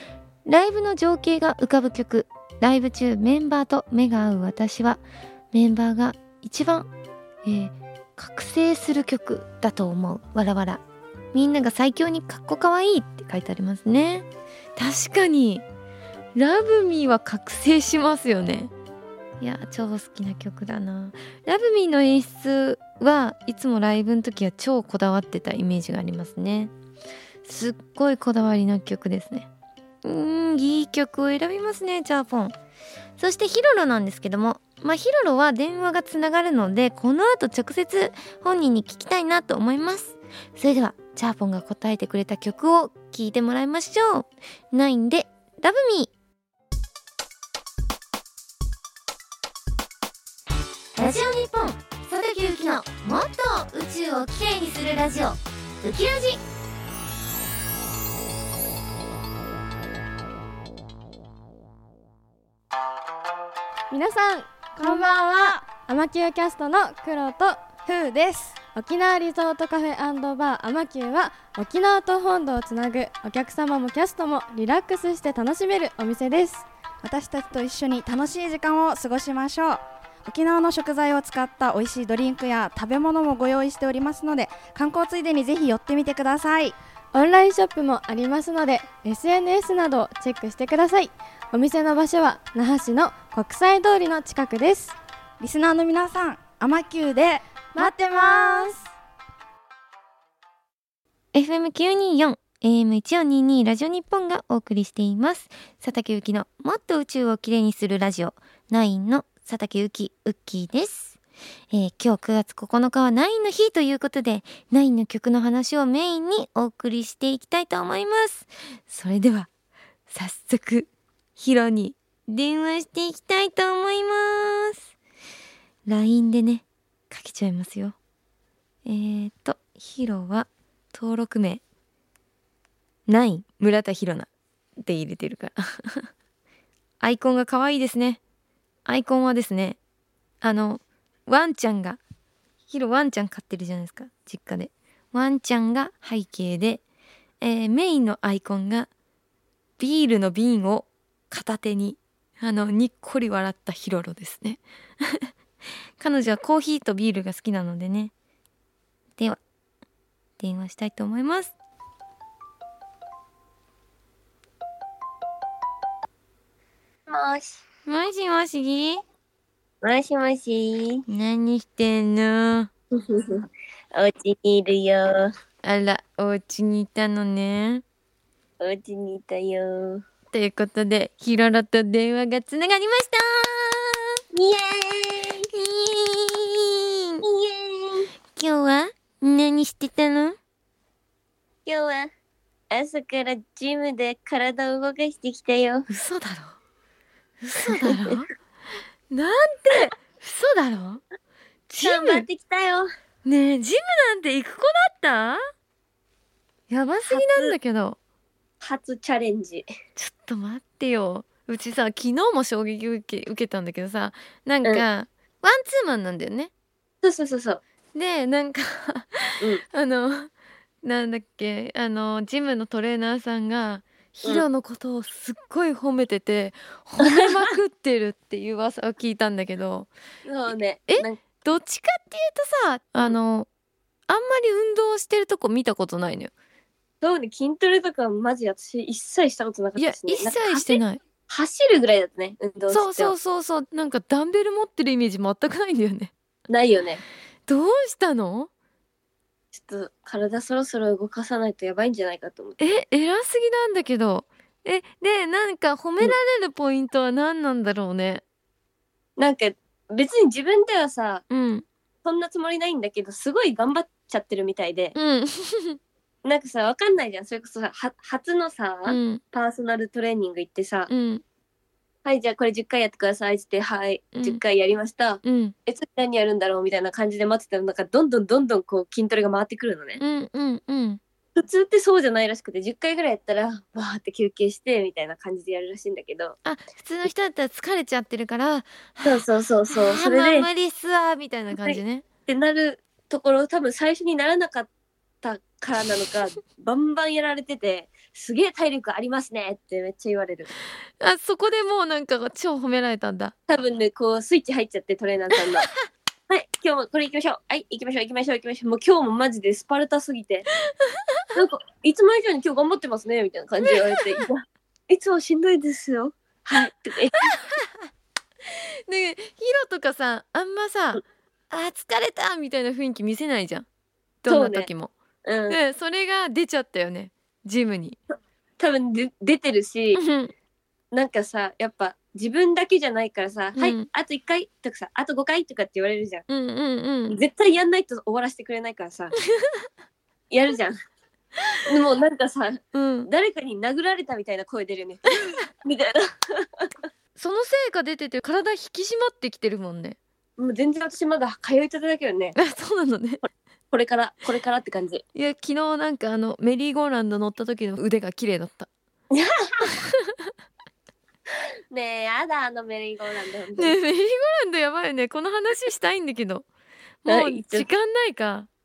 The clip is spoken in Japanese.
ライブの情景が浮かぶ曲ライブ中メンバーと目が合う私はメンバーが一番、えー覚醒する曲だと思うわらわらみんなが最強にかっこかわいいって書いてありますね確かにラブミーは覚醒しますよねいや超好きな曲だなラブミーの演出はいつもライブの時は超こだわってたイメージがありますねすっごいこだわりの曲ですねうーんいい曲を選びますねチャーポンそしてヒロロなんですけどもまあヒロロは電話がつながるのでこの後直接本人に聞きたいなと思いますそれではチャーポンが答えてくれた曲を聴いてもらいましょうナインでラブミーラジオ日本佐竹ゆきのもっと宇宙をきれいにするラジオウキラジ皆さんこんばんはアマキューキャストのクロとふうです沖縄リゾートカフェバーアマキューは沖縄と本土をつなぐお客様もキャストもリラックスして楽しめるお店です私たちと一緒に楽しい時間を過ごしましょう沖縄の食材を使った美味しいドリンクや食べ物もご用意しておりますので観光ついでにぜひ寄ってみてくださいオンラインショップもありますので SNS などをチェックしてくださいお店の場所は那覇市の国際通りの近くですリスナーの皆さんアマキューで待ってます FM924 AM1422 ラジオ日本がお送りしています佐竹ゆきのもっと宇宙をきれいにするラジオナインの佐竹ゆきウッキーです、えー今日9月9日はナインの日ということでナインの曲の話をメインにお送りしていきたいと思いますそれでは早速ヒロに電話していきたいと思います LINE でねかけちゃいますよえーとヒロは登録名ナイン村田ヒロナって入れてるから アイコンが可愛いですねアイコンはですねあのワンちゃんがヒロワンちゃん飼ってるじゃないですか実家でワンちゃんが背景で、えーメインのアイコンがビールの瓶を片手にあのにっこり笑ったヒロロですね 彼女はコーヒーとビールが好きなのでねでは電話したいと思いますもし、もしもしもしもし。何してんのお家にいるよ。あらお家にいたのねお家にいたよ。ということでヒロロと電話がつながりましたイエイエーイーイイエーイ今日は何してたの今日は朝からジムで体を動かしてきたよ。嘘だろ嘘だろ なんて嘘だろジ頑張っムてきたよ。ねえジムなんて行く子だったやばすぎなんだけど初チャレンジ。ちょっと待ってようちさ昨日も衝撃を受け受けたんだけどさなんか、うんワンツーマンなんだよねそうそうそうそう。でなんか あのなんだっけあのジムのトレーナーさんがヒロのことをすっごい褒めてて、褒めまくってるっていう噂を聞いたんだけどそうね。えなんかどっちかっていうとさあのあんまり運動してるとこ見たことないのよ。そうね。筋トレとかマジ私一切したことなかっいやたし、ね。一切してい。ない。走るぐらいだったね。運動してそうはそうそうそうなんかダンベル持ってるイメージ全くないんだよね。ないよね。どうしたのちょっと体そろそろ動かさないとやばいんじゃないかと思って。え偉すぎなんだけど。えでなんか褒められるポイントは何なんだろうね。なんか別に自分ではさ、うん。そんなつもりないんだけどすごい頑張っちゃってるみたいでうん。なんかさわかんないじゃんそれこそさは初のさ、うん。パーソナルトレーニング行ってさ「うんはいじゃあこれ10回やってください」っつって「はい、うん10回やりましたうんえ次何やるんだろう?」みたいな感じで待ってたらなんかどんどんどんどんこう筋トレが回ってくるのね、うんうんうん普通ってそうじゃないらしくて10回ぐらいやったらわーって休憩してみたいな感じでやるらしいんだけどあ普通の人だったら疲れちゃってるからそうそうそうあそうーそれでまあ無理っすわーみたいな感じね、ってなるところ多分最初にならなかったからな のかバンバンやられててすげえ体力ありますねってめっちゃ言われるあそこでもうなんか超褒められたんだ多分ねこうスイッチ入っちゃってトレーナーさんの はい今日もこれ行きましょうはい行きましょう行きましょう行きましょうもう今日もマジでスパルタすぎ てなんかいつも以上に今日頑張ってますねみたいな感じで言われ ていやいつもしんどいですよはいとかえねえヒロとかさあんまさあー疲れたみたいな雰囲気見せないじゃんどんな時もうそ,、ん、ね、それが出ちゃったよねジムに多分で出てるしうんなんかさやっぱ自分だけじゃないからさ「はういんあと1回」とかさ「あと5回」とかって言われるじゃんうんうん絶対やんないと終わらせてくれないから さやるじゃんでもなんかさうんうん誰かに殴られたみたいな声出るよ ねみたいなその成果出てて体引き締まってきてるもんね もう全然私まだ通いたてだけどねあそうなのねこれからこれからって感じいや昨日なんかあのメリーゴーランド乗った時の腕が綺麗だったねねえ、やだ、あのメリーゴーランド本当ねに。えメリーゴーランドやばいよねこの話したいんだけ どもはうい時間ないか